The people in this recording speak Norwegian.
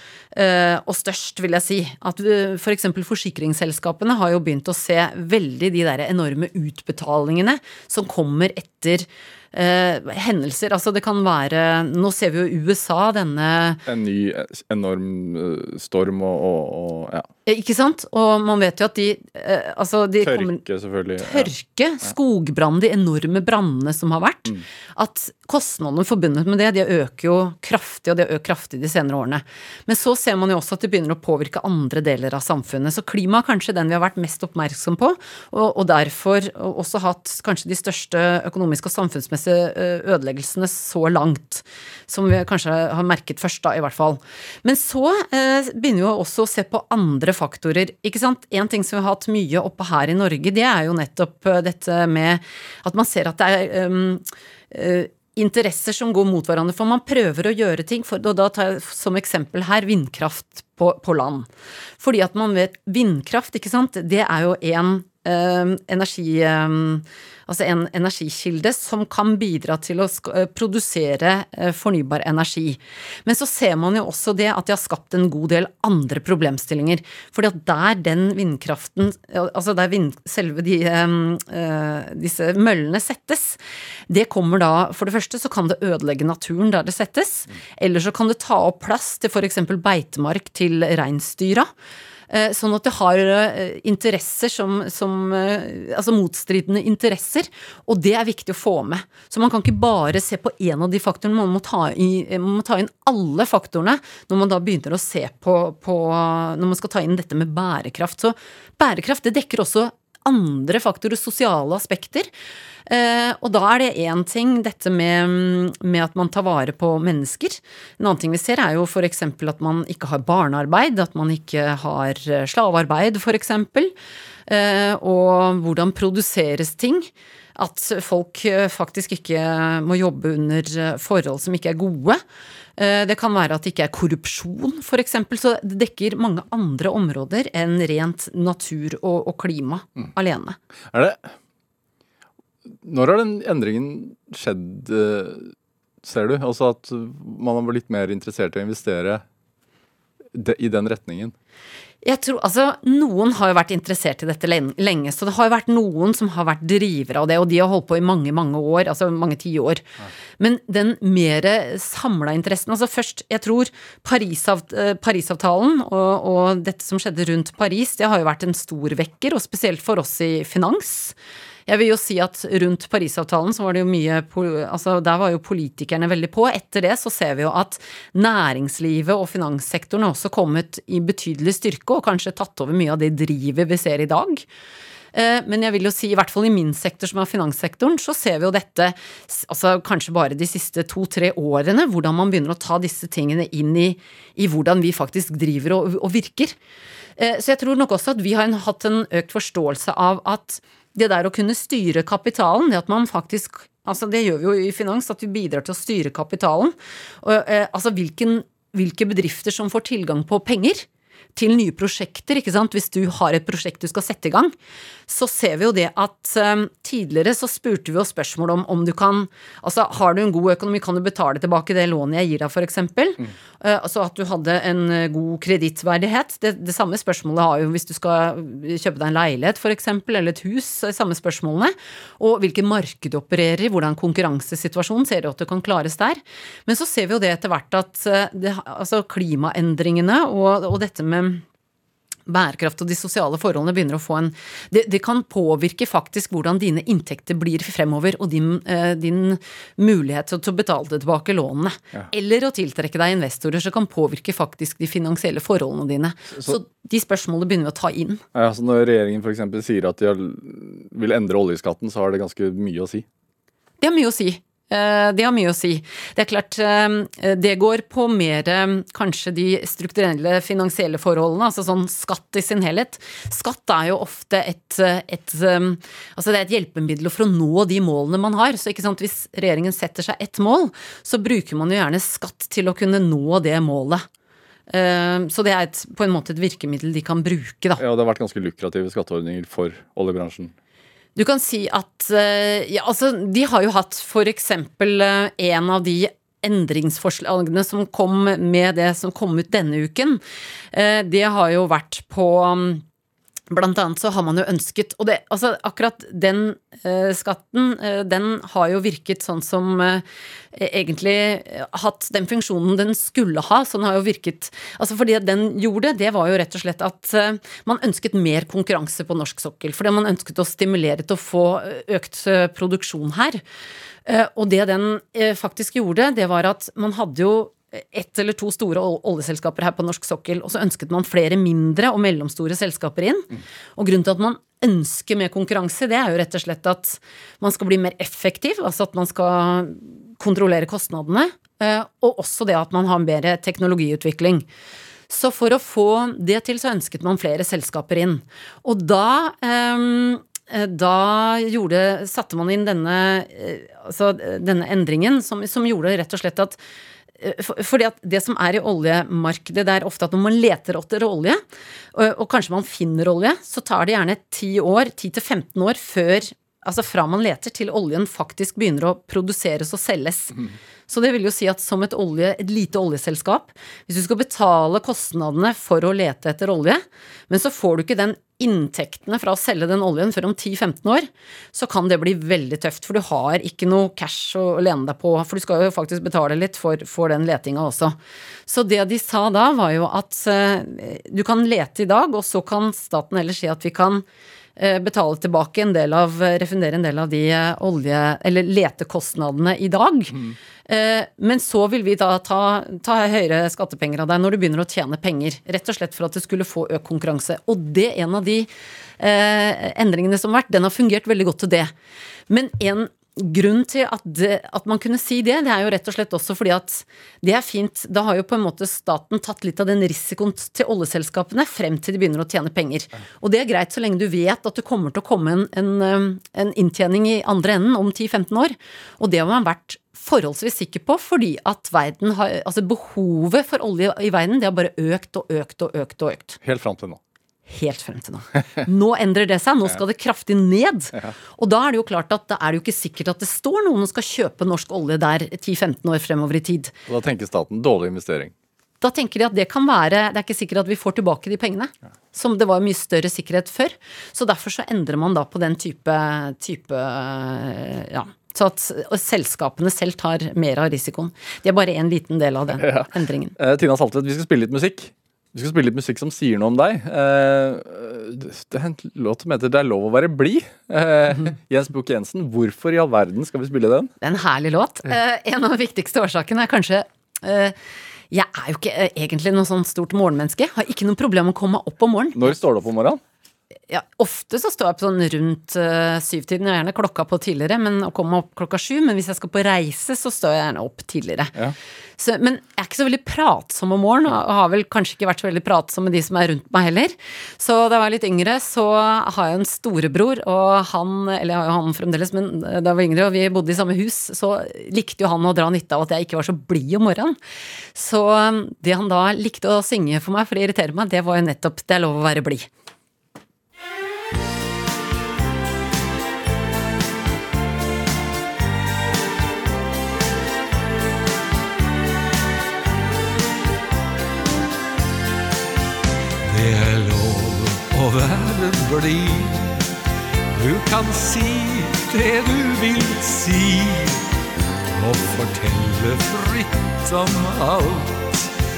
Eh, og størst, vil jeg si. At f.eks. For forsikringsselskapene har jo begynt å se veldig de der enorme utbetalingene som kommer etter eh, hendelser. Altså det kan være Nå ser vi jo USA denne En ny enorm eh, storm og, og, og ja. Ikke sant? Og man vet jo at de, eh, altså de Tørke, kommer, selvfølgelig. Tørke, skogbrann, de enorme brannene som har vært. Mm. At kostnadene forbundet med det, de øker jo kraftig, og de har økt kraftig de senere årene. Men så ser man jo også at det begynner å påvirke andre deler av samfunnet. Så klima er kanskje den vi har vært mest oppmerksom på, og, og derfor også hatt kanskje de største økonomiske og samfunnsmessige eh, ødeleggelsene så langt. Som vi kanskje har merket først, da, i hvert fall. Men så eh, begynner vi også å se på andre faktorer. ikke sant? En ting som vi har hatt mye oppe her i Norge, det er jo nettopp eh, dette med at man ser at det er um, uh, interesser som går mot hverandre. For man prøver å gjøre ting, for, og da tar jeg som eksempel her vindkraft på, på land. Fordi at man vet Vindkraft, ikke sant, det er jo uh, energi... Um, altså en energikilde som kan bidra til å produsere fornybar energi. Men så ser man jo også det at de har skapt en god del andre problemstillinger. Fordi at der den vindkraften, altså der vind, selve de, uh, disse møllene settes, det kommer da For det første så kan det ødelegge naturen der det settes. Eller så kan det ta opp plass til f.eks. beitemark til reinsdyra. Sånn at det har interesser som, som, Altså motstridende interesser. Og det er viktig å få med. Så man kan ikke bare se på én av de faktorene, man må, ta i, man må ta inn alle faktorene når man da begynner å se på, på Når man skal ta inn dette med bærekraft. Så bærekraft det dekker også andre faktorer, sosiale aspekter. Eh, og da er det én ting, dette med, med, at man tar vare på mennesker. En annen ting vi ser er jo f.eks. at man ikke har barnearbeid, at man ikke har slavearbeid f.eks. Eh, og hvordan produseres ting. At folk faktisk ikke må jobbe under forhold som ikke er gode. Det kan være at det ikke er korrupsjon, f.eks. Så det dekker mange andre områder enn rent natur og, og klima mm. alene. Er det Når har den endringen skjedd, ser du? Altså at man har vært litt mer interessert i å investere i den retningen? Jeg tror, altså, Noen har jo vært interessert i dette lenge, så det har jo vært noen som har vært drivere av det, og de har holdt på i mange, mange år, altså mange tiår. Ja. Men den mer samla interessen Altså først, jeg tror Parisavt Parisavtalen og, og dette som skjedde rundt Paris, det har jo vært en stor vekker, og spesielt for oss i finans. Jeg vil jo si at rundt Parisavtalen så var det jo mye Altså der var jo politikerne veldig på. Etter det så ser vi jo at næringslivet og finanssektoren har også kommet i betydelig styrke og kanskje tatt over mye av det drivet vi ser i dag. Eh, men jeg vil jo si, i hvert fall i min sektor, som er finanssektoren, så ser vi jo dette altså kanskje bare de siste to-tre årene, hvordan man begynner å ta disse tingene inn i, i hvordan vi faktisk driver og, og virker. Eh, så jeg tror nok også at vi har hatt en økt forståelse av at det der å kunne styre kapitalen, det at man faktisk Altså det gjør vi jo i finans, at vi bidrar til å styre kapitalen. Og, eh, altså hvilken, hvilke bedrifter som får tilgang på penger til nye prosjekter, ikke sant. Hvis du har et prosjekt du skal sette i gang, så ser vi jo det at um, tidligere så spurte vi oss spørsmål om om du kan Altså har du en god økonomi, kan du betale tilbake det lånet jeg gir deg, f.eks. Mm. Uh, altså at du hadde en uh, god kredittverdighet. Det, det, samme spørsmålet har jo hvis du skal kjøpe deg en leilighet, f.eks., eller et hus. Samme spørsmålene. Og hvilket marked du opererer i, hvordan konkurransesituasjonen ser du at du kan klares der. Men så ser vi jo det etter hvert at det, altså klimaendringene og, og dette med bærekraft og de sosiale forholdene begynner å få en det, det, kan påvirke faktisk hvordan dine inntekter blir fremover, og din, eh, din mulighet til, å betale tilbake lånene. Ja. Eller å tiltrekke deg investorer som kan påvirke faktisk de finansielle forholdene dine. Så, så de spørsmålene begynner vi å ta inn. Ja, så Når regjeringen f.eks. sier at de vil endre oljeskatten, så har det ganske mye å si? Det har mye å si. Eh, det har mye å si. Det er klart, eh, det går på mer eh, kanskje de strukturelle finansielle forholdene, altså sånn skatt i sin helhet. Skatt er jo ofte et, et altså det er et hjelpemiddel for å nå de målene man har. Så hvis regjeringen setter seg ett mål, så bruker man jo gjerne skatt til å kunne nå det målet. Så det er et, på en måte et virkemiddel de kan bruke, da. Ja, det har vært ganske lukrative skatteordninger for oljebransjen. Du kan si at eh, Ja, altså, de har jo hatt eksempel eh, en av de endringsforslagene som kom med det som kom ut denne uken, eh, det har jo vært på mm, Blant annet så har man jo ønsket Og det, altså akkurat den eh, skatten, eh, den har jo virket sånn som eh, egentlig hatt den funksjonen den skulle ha. Så den har jo virket Altså fordi den gjorde, det var jo rett og slett at eh, man ønsket mer konkurranse på norsk sokkel. Fordi man ønsket å stimulere til å få eh, økt eh, produksjon her. Eh, Og det den eh, faktisk gjorde, det var at man hadde jo ett eller to store oljeselskaper her på norsk sokkel, og så ønsket man flere mindre og mellomstore selskaper inn. Og grunnen til at man ønsker mer konkurranse, det er jo rett og slett at man skal bli mer effektiv, altså at man skal kontrollere kostnadene, eh, og også det at man har mer teknologiutvikling. Så for å få det til, så ønsket man flere selskaper inn. Og da eh, da gjorde, satte man inn denne, eh, altså denne endringen som, som gjorde rett og slett at fordi at det som er i oljemarkedet, det er ofte at når man leter etter olje, og, og kanskje man finner olje, så tar det gjerne 10 år, 10-15 år før Altså fra man leter til oljen faktisk begynner å produseres og selges. Så det vil jo si at som et, olje, et lite oljeselskap, hvis du skal betale kostnadene for å lete etter olje, men så får du ikke den inntektene fra å selge den oljen før om 10-15 år, så kan det bli veldig tøft. For du har ikke noe cash å lene deg på, for du skal jo faktisk betale litt for, for den letinga også. Så det de sa da, var jo at uh, du kan lete i dag, og så kan staten ellers si at vi kan betale tilbake en del av, refundere en del av de eh, olje- eller letekostnadene i dag. Mm. Men så vil vi da ta, ta høyere skattepenger av deg når du begynner å tjene penger. Rett og slett for at du skulle få økt konkurranse. Og det er en av de eh, endringene som har vært. Den har fungert veldig godt til det. Men en grunn til at, det, at man kunne si det, det er jo rett og slett også fordi at det er fint. Da har jo på en måte staten tatt litt av den risikoen til oljeselskapene frem til de begynner å tjene penger. Og det er greit så lenge du vet at det kommer til å komme en, en, um, en inntjening i andre enden om 10-15 år. Og det har man vært forholdsvis sikker på fordi at har, altså behovet for olje i verden det har bare økt og økt og økt og økt. Helt fram til nå. Helt frem til nå. Nå endrer det seg, nå skal det kraftig ned. Og da er det jo klart at det er jo ikke sikkert at det står noen og skal kjøpe norsk olje der 10-15 år fremover i tid. Og da tenker staten dårlig investering. Da tenker de at det kan være Det er ikke sikkert at vi får tilbake de pengene. Som det var mye større sikkerhet før. Så derfor så endrer man da på den type, type ja. Så at selskapene selv tar mer av risikoen. Det er bare en liten del av den endringen. Eh, Tina Saltvedt, vi skal spille litt musikk. Vi skal spille litt musikk som sier noe om deg. Eh, det er en låt som heter 'Det er lov å være blid'. Eh, Jens Bukk Jensen, hvorfor i all verden skal vi spille den? Det er en herlig låt. Eh, en av de viktigste årsakene er kanskje Jeg er jo ikke egentlig noe sånn stort morgenmenneske. Har ikke noe problem med å komme meg opp om morgenen. Når står du opp om morgenen? Ja, ofte så står jeg opp sånn rundt uh, syvtiden. Jeg har gjerne klokka på tidligere, men å komme opp klokka sju. Men hvis jeg skal på reise, så står jeg gjerne opp tidligere. Ja. Så, men jeg er ikke så veldig pratsom om morgenen, og har vel kanskje ikke vært så veldig pratsom med de som er rundt meg heller. Så da jeg var litt yngre, så har jeg en storebror, og han, eller jeg har jo han fremdeles, men da jeg var yngre og vi bodde i samme hus, så likte jo han å dra nytte av at jeg ikke var så blid om morgenen. Så um, det han da likte å synge for meg for å irritere meg, det var jo nettopp 'Det er lov å være blid'. Være blid. Du kan si det du vil si, og fortelle fritt om alt.